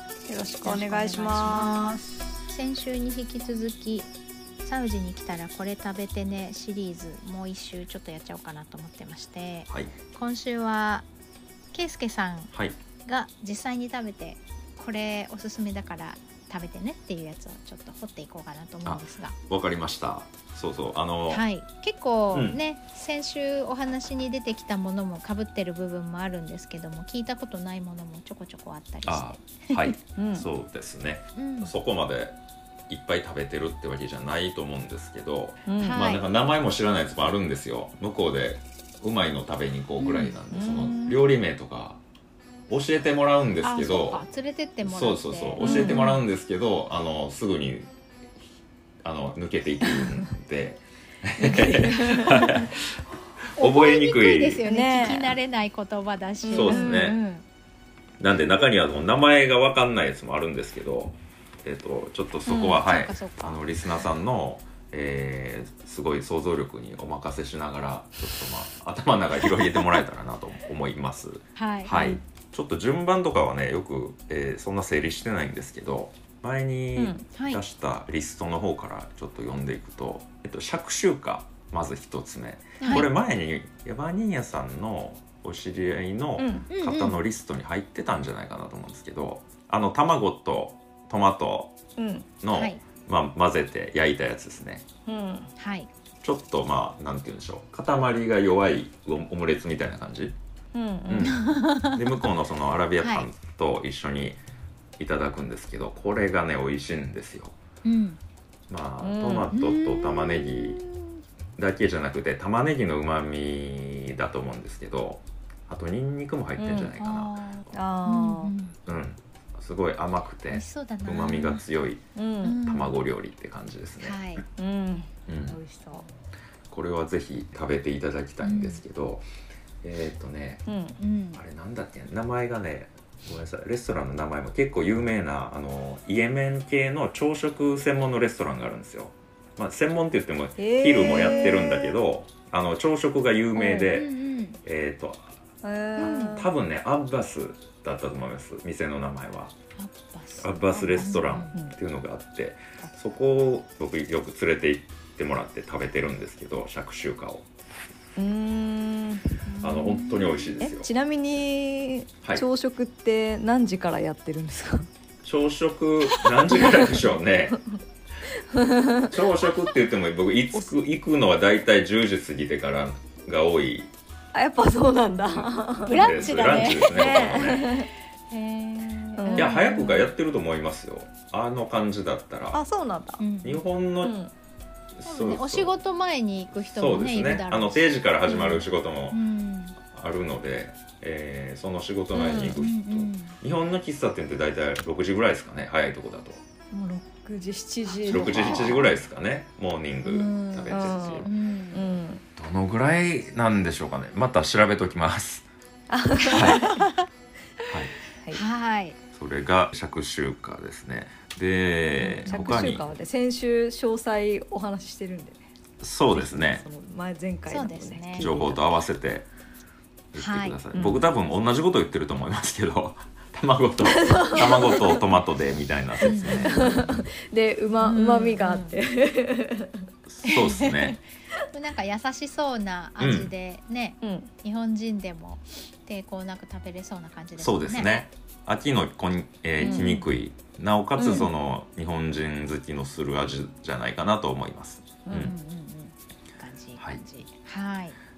よろしくお願いします先週に引き続きサウジに来たらこれ食べてねシリーズもう一周ちょっとやっちゃおうかなと思ってましてはい。今週はケイスケさんはい。が実際に食べてこれおすすめだから食べてねっていうやつをちょっと掘っていこうかなと思うんですが、わかりました。そうそう。あの、はい、結構うんね、先週お話に出てきたものもかぶってる部分もあるんですけども聞いたことないものもちょこちょこあったりしあて、 はい。うんそうですね。うん、そこまでいっぱい食べてるってわけじゃないと思うんですけど、うんはいまあなんか名前も知らないやつもあるんですよ。向こうでうまいの食べに行こうぐらいなんで、うんそうんの料理名とか教えてもらうんですけど、あそうか連れてってもらってそうそうそううん教えてもらうんですけど、あのすぐにあの抜けていくん で覚えにくいですよねね聞き慣れない言葉だしそうですねなんで中にはもう名前が分かんないやつもあるんですけど、えっとちょっとそこは、うんはそういかそうかあのリスナーさんの、えーすごい想像力にお任せしながらちょっと、まあ、頭の中広げてもらえたらなと思います。はい、はい、ちょっと順番とかはねよく、えーそんな整理してないんですけど前うにんはい出したリストの方からちょっと読んでいくと、えっと、尺集華まず一つ目、はいこれ前にヤバニーヤさんのお知り合いのうんうんうん方のリストに入ってたんじゃないかなと思うんですけど、あの卵とトマトうんの、はいまあ、混ぜて焼いたやつですねうんはいちょっとまあなんて言うんでしょう塊が弱いオオムレツみたいな感じうんう んで向こうのそのアラビアパンと一緒にいただくんですけど、これがね美味しいんですようんまあうんトマトと玉ねぎだけじゃなくて玉ねぎのうまみだと思うんですけどあとニンニクも入ってんじゃないかなああーうんうんうん、すごい甘く美て味しそうだなうまみが強いーうん卵料理って感じですね、はいうんう美ん、味しそこれはぜひ食べていただきたいんですけど、えーっとねううんうんあれなんだっけ名前がねごめんなさいレストランの名前も結構有名なあのイエメン系の朝食専門のレストランがあるんですよ、まあ、専門って言ってもへー昼もやってるんだけど、あの朝食が有名で、うんうんえーっとえー多分ねアッバスだったと思います店の名ア前はッバスアッバスレストランうんっていうのがあってそこを僕よく連れて行ってもらって食べてるんですけど尺集華をうーんあの本当に美味しいでえすよちなみにはい朝食って何時からやってるんですか 朝食何時ぐらいでしょうね 朝食って言っても僕いつく行くのは大体10時過ぎてからが多いあやっぱそうなんだブランチだランねチですねね僕もねへーうんいや早くからやってると思いますよあの感じだった あらそうなんだうん日本うの、んそうそうねお仕事前に行く人そもうでねすいるねだろうあの定時から始まる仕事もうんあるので、えーその仕事前に行うくんう人、ん日本の喫茶店って大体6時ぐらいですかね早いとこだともう6時7時6時7時ぐらいですかねモーニングうん食べてるしううんんうんどのぐらいなんでしょうかねまた調べときますはい、はいはいそれが尺集華ですねで他着手にかはね先週詳細お話ししてるんでねそうですねその前前回のもそうですね情報と合わせて言ってください、はい僕多分同じこと言ってると思いますけど 卵と卵とトマトでみたいな説明 でうまううんまみがあって、そうですねなんか優しそうな味でね、うん、日本人でも抵抗なく食べれそうな感じですそもんうねですね秋の子に、えーうん来にくい、なおかうつんその日本人好きのする味じゃないかなと思います、ううんんうんうんうんいい感じいい感じはい